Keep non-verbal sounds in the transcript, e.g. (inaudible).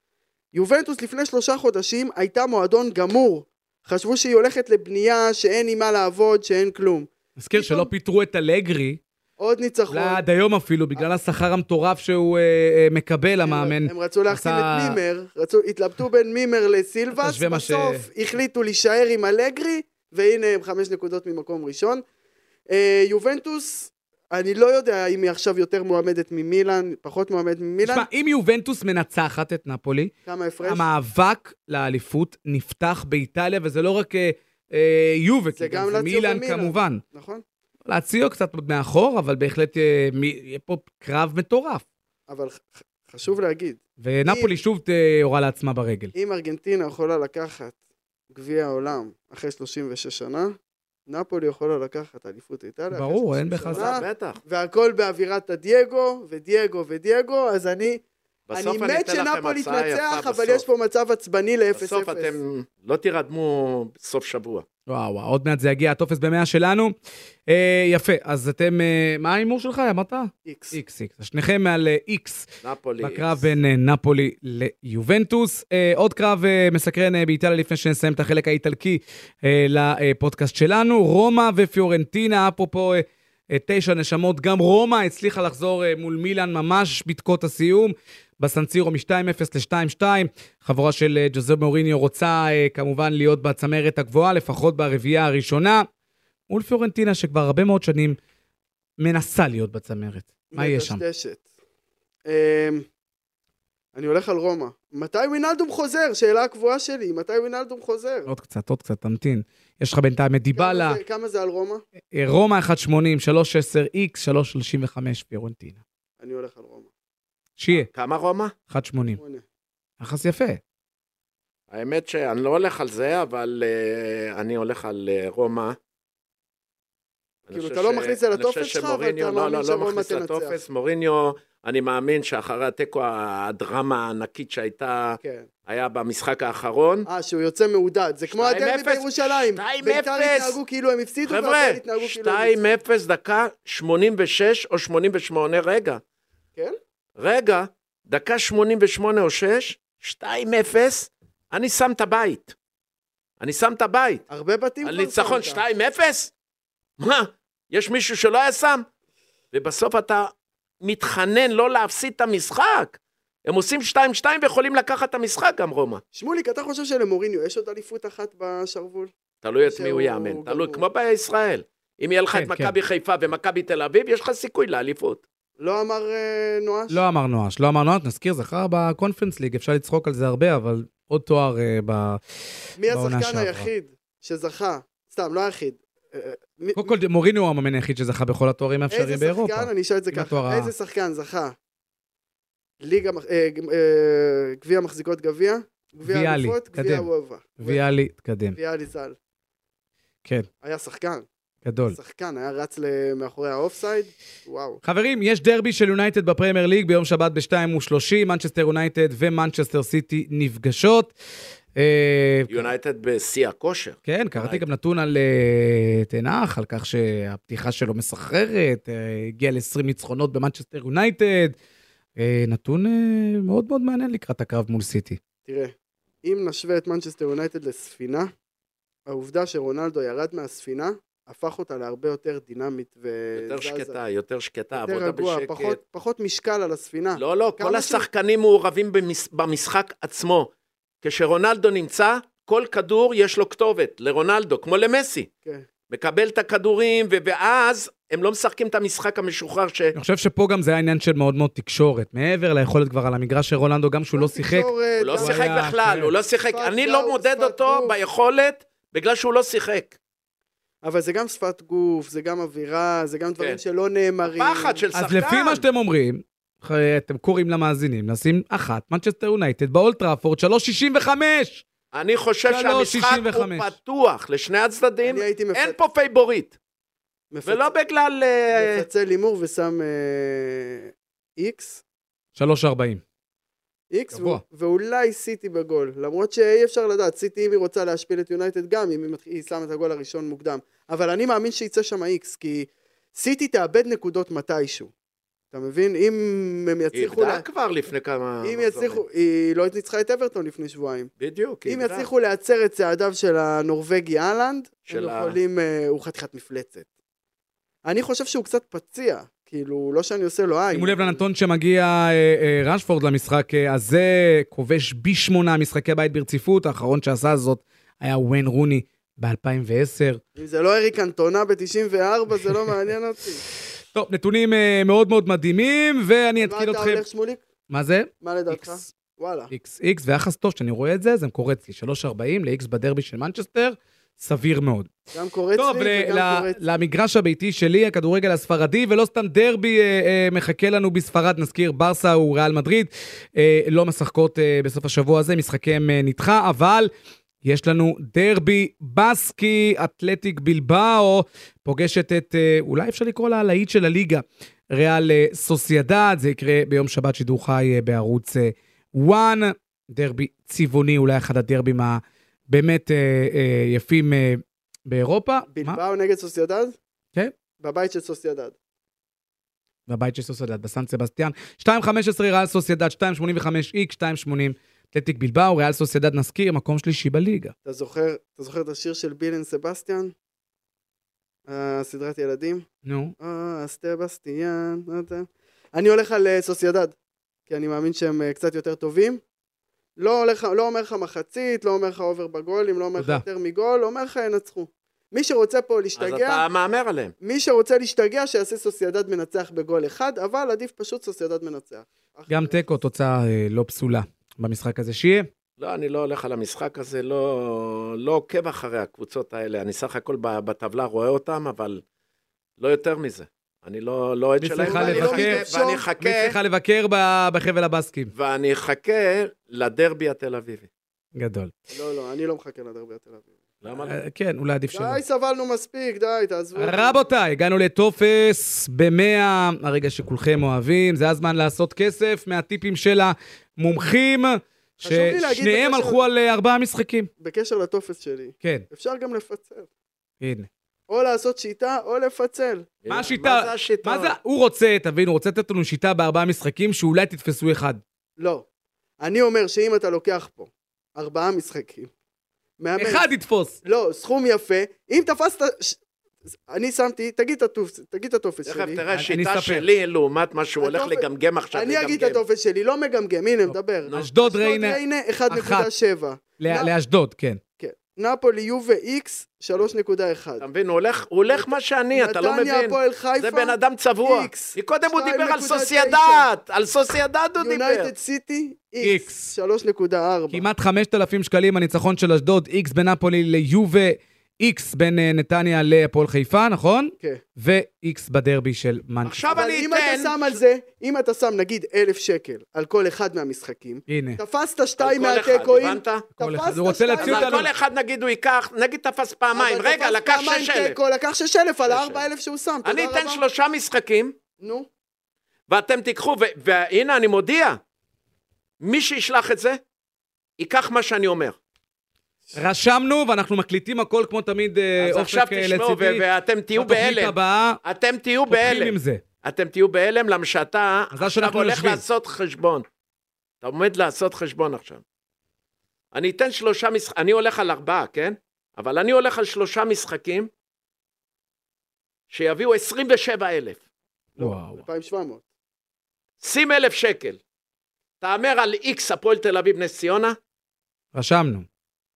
יובנטוס לפני שלושה חודשים הייתה מועדון גמור. חשבו שהיא הולכת לבנייה, שאין עם מה לעבוד, שאין כלום. נזכיר פתאום- נכון. שלא פיטרו את אלגרי, עוד ניצחון. אולי עד היום אפילו, בגלל השכר המטורף שהוא אה, אה, מקבל, הם- המאמן. הם רצו להחתים עשה- את מימר, רצו, התלבטו בין מימר לסילבס, תשווה מה ש- בסוף החליטו להישאר עם אלגרי, והנה הם חמש נקודות ממקום ראשון. אה, יובנטוס, אני לא יודע אם היא עכשיו יותר מועמדת ממילן, פחות מועמדת ממילן, תשמע, אם יובנטוס מנצחת את נפולי, כמה הפרש? המאבק לאליפות נפתח באיטליה, וזה לא רק אה, אה, יובה, זה כי גם גם זה לאציו מילאן ומילאן. כמובן. נכון? לאציו קצת עוד מאחור, אבל בהחלט אה, מי- יהיה פה קרב מטורף. אבל ח- ח- חשוב להגיד, ונפולי אם- שוב ת- יורה לעצמה ברגל. אם ארגנטינה יכולה לקחת גביע העולם אחרי 36 שנה, נפולי יכולה לקחת אליפות איטליה. אחרי ברור, אין 30 בכלל שנה, ספק. אה, בטח. והכל באווירת הדייגו, ודייגו ודייגו, אז אני בסוף אני מת אתן לכם שנפולי הצעה יפה תנצח, אבל בסוף. יש פה מצב עצבני בסוף ל-0-0. אתם לא תירדמו סוף שבוע. וואו, וואו, עוד מעט זה יגיע, הטופס במאה שלנו. אה, יפה, אז אתם, אה, מה ההימור שלך, אמרת? איקס. איקס, איקס. אז שניכם על אה, איקס. נפולי. בקרב בין אה, נפולי ליובנטוס. אה, עוד קרב אה, מסקרן אה, באיטליה לפני שנסיים את החלק האיטלקי אה, לפודקאסט שלנו. רומא ופיורנטינה, אפרופו אה, אה, תשע נשמות, גם רומא הצליחה לחזור אה, מול מילאן ממש בדקות הסיום. בסנסירו מ-2-0 ל-2-2, חבורה של אה, ג'וזה מוריניו רוצה אה, כמובן להיות בצמרת הגבוהה, לפחות ברביעייה הראשונה, מול פיורנטינה שכבר הרבה מאוד שנים מנסה להיות בצמרת. מה יהיה שם? מדשדשת. אמ, אני הולך על רומא. מתי וינאלדום חוזר? שאלה הקבועה שלי, מתי וינאלדום חוזר? עוד קצת, עוד קצת, תמתין. יש לך בינתיים את כמה דיבלה, זה- כמה זה על רומא? אה, רומא 1.80, 3.10 איקס, 3.35 פיורנטינה. אני הולך על רומא. שיהיה, כמה רומא? 1.80. יחס יפה. האמת שאני לא הולך על זה, אבל אה, אני הולך על אה, רומא. אני כאילו, חושב אתה לא ש- מכניס את זה אני לטופס חושב שלך, אבל שמוריניו- אתה לא, מאמין לא, שרומא לא מכניס תנצח. לטופס. מוריניו, אני מאמין שאחרי התיקו הדרמה הענקית שהייתה, כן. היה במשחק האחרון, אה, שהוא יוצא מעודד. זה כמו 2-0, הדרבי בירושלים. 2-0. ביתר התנהגו כאילו הם הפסידו, חבר'ה, והפועל התנהגו כאילו הם הפסידו. 2-0 דקה 86 או 88, רגע. כן? רגע, דקה 88 או 6, 2-0, אני שם את הבית. אני שם את הבית. הרבה בתים על כבר ניצחון שמת. 2-0? מה, יש מישהו שלא היה שם? ובסוף אתה מתחנן לא להפסיד את המשחק. הם עושים 2-2 ויכולים לקחת את המשחק גם רומא. שמוליק, אתה חושב שלמוריניו יש עוד אליפות אחת בשרוול? תלוי את מי הוא שהוא יאמן, תלוי, גמור. כמו בישראל. אם יהיה לך כן, את מכבי חיפה ומכבי תל אביב, יש לך סיכוי לאליפות. לא אמר אה, נואש? לא אמר נואש, לא אמר נואש, נזכיר, זכר בקונפרנס ליג, אפשר לצחוק על זה הרבה, אבל עוד תואר אה, ב... מי בעונה השחקן שעברה. היחיד שזכה? סתם, לא היחיד. אה, אה, מי- קודם כל, מורינו הוא המאמן היחיד שזכה בכל התוארים האפשריים איזה באירופה. שחקן, אני אשאל את זה עם התואר ככה, ה- איזה שחקן זכה? ליגה, מח- אה, ג- אה, גביע מחזיקות גביע? גביע ויאלי, אלופות, גביע קדם. וופא. ויאלי, תקדם. ויאלי ז"ל. כן, היה שחקן, גדול. שחקן, היה רץ ל- מאחורי האופסייד, וואו. חברים, יש דרבי של יונייטד בפרמייר ליג ביום שבת ב-2:30, מנצ'סטר יונייטד ומנצ'סטר סיטי נפגשות. אה, אוקיי. יונייטד בשיא הכושר. כן, קראתי אולי. גם נתון על אה, תנח, על כך שהפתיחה שלו מסחררת, אה, הגיע ל-20 ניצחונות במנצ'סטר יונייטד. אה, נתון אה, מאוד מאוד מעניין לקראת הקרב מול סיטי. תראה, אם נשווה את מנצ'סטר יונייטד לספינה, העובדה שרונלדו ירד מהספינה, הפך אותה להרבה יותר דינמית וזזה. יותר שקטה, יותר שקטה, אה, יותר עבודה רגוע, בשקט. פחות, פחות משקל על הספינה. לא, לא, כל אה, כמה השחקנים מעורבים במש- במשחק עצמו. כשרונלדו נמצא, כל כדור יש לו כתובת, לרונלדו, כמו למסי. כן. מקבל את הכדורים, ו- ואז הם לא משחקים את המשחק המשוחרר ש... אני חושב שפה גם זה היה עניין של מאוד מאוד תקשורת. מעבר ליכולת כבר על המגרש של רולנדו, גם שהוא לא שיחק, תקשורת, הוא לא גם- הוא שיחק היה- בכלל, כן. הוא לא שיחק. שפת אני גוף, לא מודד שפת אותו גוף. ביכולת בגלל שהוא לא שיחק. אבל זה גם שפת גוף, זה גם אווירה, זה גם דברים כן. שלא נאמרים. פחד של שחקן. אז לפי מה שאתם אומרים, ח- אתם קוראים למאזינים, נשים אחת, מנצ'סטר יונייטד, באולטראפורד, 3.65! אני חושב שלוש, שהמשחק הוא 65. פתוח לשני הצדדים, אני הייתי מפ- אין פה פייבוריט, מפצ- ולא בגלל... אה, מפצל הימור ושם אה, איקס, 3.40. איקס, גבוה. ו- ואולי סיטי בגול. למרות שאי אפשר לדעת, סיטי אם היא רוצה להשפיל את יונייטד גם, אם היא מתח- היא שמה את הגול הראשון מוקדם. אבל אני מאמין שיצא שם איקס, כי סיטי תאבד נקודות מתישהו. אתה מבין? אם הם היא אה, יצליחו... לה- איבדה כבר לפני כמה... אם מחזורים. יצליחו... היא לא ניצחה את אברטון לפני שבועיים. בדיוק, היא אם איבדה. יצליחו להצר את צעדיו של הנורבגי אהלנד, הם של ה- יכולים, אה, הוא חתיכת מפלצת. אני חושב שהוא קצת פציע, כאילו, לא שאני עושה לו עין. שימו לב לנתון שמגיע אה, אה, רשפורד למשחק אה, הזה, כובש פי שמונה משחקי בית ברציפות, האחרון שעשה זאת היה וויין רוני ב-2010. אם זה לא אריק אנטונה ב-94, זה לא מעניין אותי. (laughs) טוב, נתונים אה, מאוד מאוד מדהימים, ואני מה אתקיל אתה אתכם... הולך, שמוליק? מה זה? מה לדעתך? איקס. וואלה. איקס איקס, ויחס טוב שאני רואה את זה, זה קורץ לי. 3.40 לאיקס בדרבי של מנצ'סטר, סביר מאוד. גם קורץ טוב, לי ל- וגם ל- קורץ. למגרש הביתי שלי, הכדורגל הספרדי, ולא סתם דרבי אה, אה, מחכה לנו בספרד, נזכיר, ברסה הוא ריאל מדריד, אה, לא משחקות אה, בסוף השבוע הזה, משחקיהם אה, נדחה, אבל יש לנו דרבי בסקי, אתלטיק בלבאו, פוגשת את, אה, אולי אפשר לקרוא לה הלהיט של הליגה, ריאל אה, סוסיידד, זה יקרה ביום שבת שידור חי אה, בערוץ אה, וואן, דרבי צבעוני, אולי אחד הדרבים ה... באמת אה, אה, יפים אה, באירופה. מה? בלבאו נגד סוסיידד? כן. בבית של סוסיידד. בבית של סוסיידד, בסן סבסטיאן. 2.15 ריאל סוסיידד, 2.85 איק, 2.80 אתלטיק בלבאו, ריאל סוסיידד נזכיר, מקום שלישי בליגה. אתה זוכר, אתה זוכר את השיר של בילן סבסטיאן? הסדרת ילדים? נו, אה, סטבסטיאן, לא יודע. אני הולך על אה, סוסיידד, כי אני מאמין שהם אה, קצת יותר טובים. לא, הולך, לא אומר לך מחצית, לא אומר לך אובר בגולים, לא אומר לך תודה. יותר מגול, אומר לך ינצחו. מי שרוצה פה אז להשתגע, אתה מהמר עליהם. מי שרוצה להשתגע, שיעשה סוסיידד מנצח בגול אחד, אבל עדיף פשוט סוסיידד מנצח. גם תיקו, תוצאה אה, לא פסולה במשחק הזה שיהיה. לא, אני לא הולך על המשחק הזה, לא, לא עוקב אחרי הקבוצות האלה. אני סך הכל ב- בטבלה רואה אותם, אבל לא יותר מזה. אני לא לא עד שלהם, וצריכה ואני לא לבקר. מתערב, ואני אחכה, מי צריכה לבקר ב- בחבל הבאסקים? ואני אחכה לדרבי התל אביבי. גדול. לא, לא, אני לא מחכה לדרבי התל אביב. למה לא? אה, כן, אולי עדיף שלא. די, סבלנו מספיק, די, תעזבו. רבותיי, הגענו לטופס במאה, הרגע שכולכם אוהבים, זה הזמן לעשות כסף מהטיפים של המומחים, חשוב לי להגיד ששניהם בקשר- הלכו על אה, ארבעה משחקים. בקשר לטופס שלי, כן, אפשר גם לפצל. הנה. או לעשות שיטה, או לפצל. מה השיטה? מה זה השיטה? מה זה, הוא רוצה, תבין, הוא רוצה לתת לנו שיטה בארבעה משחקים שאולי תתפסו אחד. לא. אני אומר שאם אתה לוקח פה ארבעה משחקים, מאמן... אחד יתפוס. לא, סכום יפה. אם תפסת... ש- אני שמתי, תגיד את הטופס, תגיד את הטופס תכף שלי. תראה אני שיטה אספר. שלי לעומת מה שהוא הולך הטופס- לגמגם עכשיו. אני אגיד את לגמגם. הטופס שלי, לא מגמגם, הנה, מדבר. אשדוד ריינה, לא, ריינה 1.7. לא- לא. לאשדוד, כן. כן. נפולי, יובה, איקס, 3.1. כן. אתה מבין? הוא הולך- הוא הולך מה שאני, אתה לא נתניה, מבין. הפועל חיפה, זה בן אדם צבוע. X. קודם הוא דיבר על 2.9. סוסיידד, על סוסיידד הוא דיבר. יונייטד סיטי, X. איקס, 3.4. כמעט 5,000 שקלים הניצחון של אשדוד, איקס בין נפולי ליובה, איקס בין אה, נתניה להפועל חיפה, נכון? כן. ואיקס בדרבי של מנצ'סטר. עכשיו אבל אני אם אתן... אתה שם על זה, אם אתה שם נגיד אלף שקל על כל אחד מהמשחקים, הנה. תפסת שתיים על כל אחד, מהתיקואים, הבנת? כל אחד. תפסת הוא רוצה שתיים- להציל אז אותנו. על כל אחד נגיד הוא ייקח, נגיד תפס פעמיים, אבל רגע, תפס לקח פעמיים 6,000. תיקו, לקח שש אלף על שש הארבע אלף. אלף שהוא שם, תודה אני רבה. אתן שלושה משחקים, נו, ואתם תיקחו, ו- והנה אני מודיע, מי שישלח את זה, ייקח מה שאני אומר. רשמנו, ואנחנו מקליטים הכל כמו תמיד אה, אז עכשיו אופק אה, לצידי. תשמעו, ו- ואתם תהיו בתוכנית בהלם. הבאה, אתם תהיו הולכים בהלם. עם זה. אתם תהיו בהלם, למה שאתה מזל עכשיו שאנחנו הולך יושבים. לעשות חשבון. אתה עומד לעשות חשבון עכשיו. אני אתן שלושה משחקים, אני הולך על ארבעה, כן? אבל אני הולך על שלושה משחקים שיביאו 27,000. וואו. 2,700. שים אלף שקל. תהמר על איקס הפועל תל אביב נס ציונה, רשמנו.